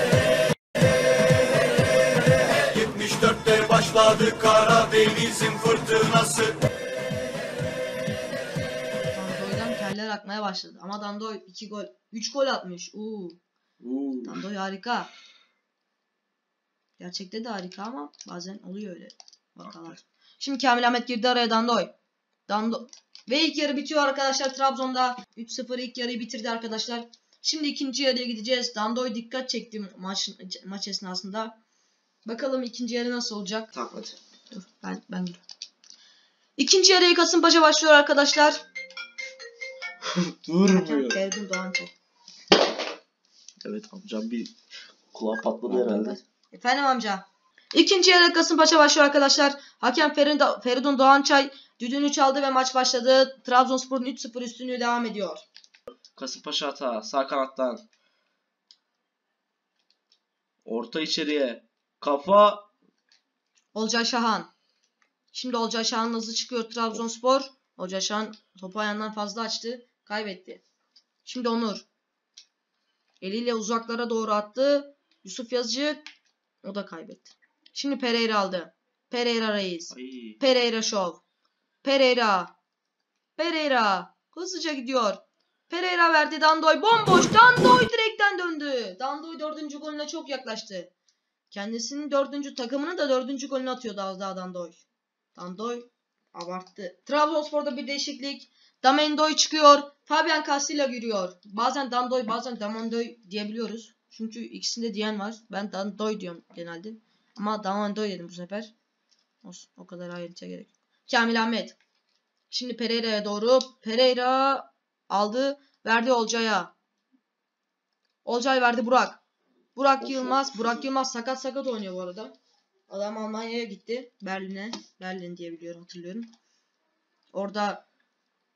...74'te başladı Karadeniz'in fırtınası Akmaya başladı. Ama Dandoy 2 gol, 3 gol atmış. Uuu. Uuu. Dandoy harika. Gerçekte de harika ama bazen oluyor öyle vakalar. Şimdi Kamil Ahmet girdi araya Dandoy. Dando ve ilk yarı bitiyor arkadaşlar. Trabzon'da 3-0 ilk yarıyı bitirdi arkadaşlar. Şimdi ikinci yarıya gideceğiz. Dandoy dikkat çekti maç maç esnasında. Bakalım ikinci yarı nasıl olacak? Tamam hadi. Dur ben ben dur. İkinci yarıya Kasımpaşa başlıyor arkadaşlar. Durmuyor. Feridun Doğançay. Evet amcam bir kulağı patladı herhalde. Efendim amca. İkinci yarı Kasımpaşa başlıyor arkadaşlar. Hakem Feridun, Feridun Doğançay düdüğünü çaldı ve maç başladı. Trabzonspor'un 3-0 üstünlüğü devam ediyor. Kasımpaşa hata. Sağ kanattan. Orta içeriye. Kafa. Olcay Şahan. Şimdi Olcay Şahan hızlı çıkıyor Trabzonspor. Olcay Şahan topu ayağından fazla açtı. Kaybetti. Şimdi Onur. Eliyle uzaklara doğru attı. Yusuf Yazıcı o da kaybetti. Şimdi Pereira aldı. Pereira reis. Ay. Pereira Show. Pereira. Pereira. Hızlıca gidiyor. Pereira verdi Dandoy. Bomboş. Dandoy direkten döndü. Dandoy dördüncü golüne çok yaklaştı. Kendisinin dördüncü takımını da dördüncü golünü atıyordu az daha Dandoy. Dandoy abarttı. Trabzonspor'da bir değişiklik. Damendoy çıkıyor. Fabian Castilla giriyor. Bazen Dandoy bazen Damendoy diyebiliyoruz. Çünkü ikisinde diyen var. Ben Dandoy diyorum genelde. Ama Damendoy dedim bu sefer. Olsun. O kadar ayrıntıya gerek. Kamil Ahmet. Şimdi Pereira'ya doğru. Pereira aldı. Verdi Olcay'a. Olcay verdi Burak. Burak Yılmaz. Burak. Yılmaz sakat sakat oynuyor bu arada. Adam Almanya'ya gitti. Berlin'e. Berlin diye biliyorum hatırlıyorum. Orada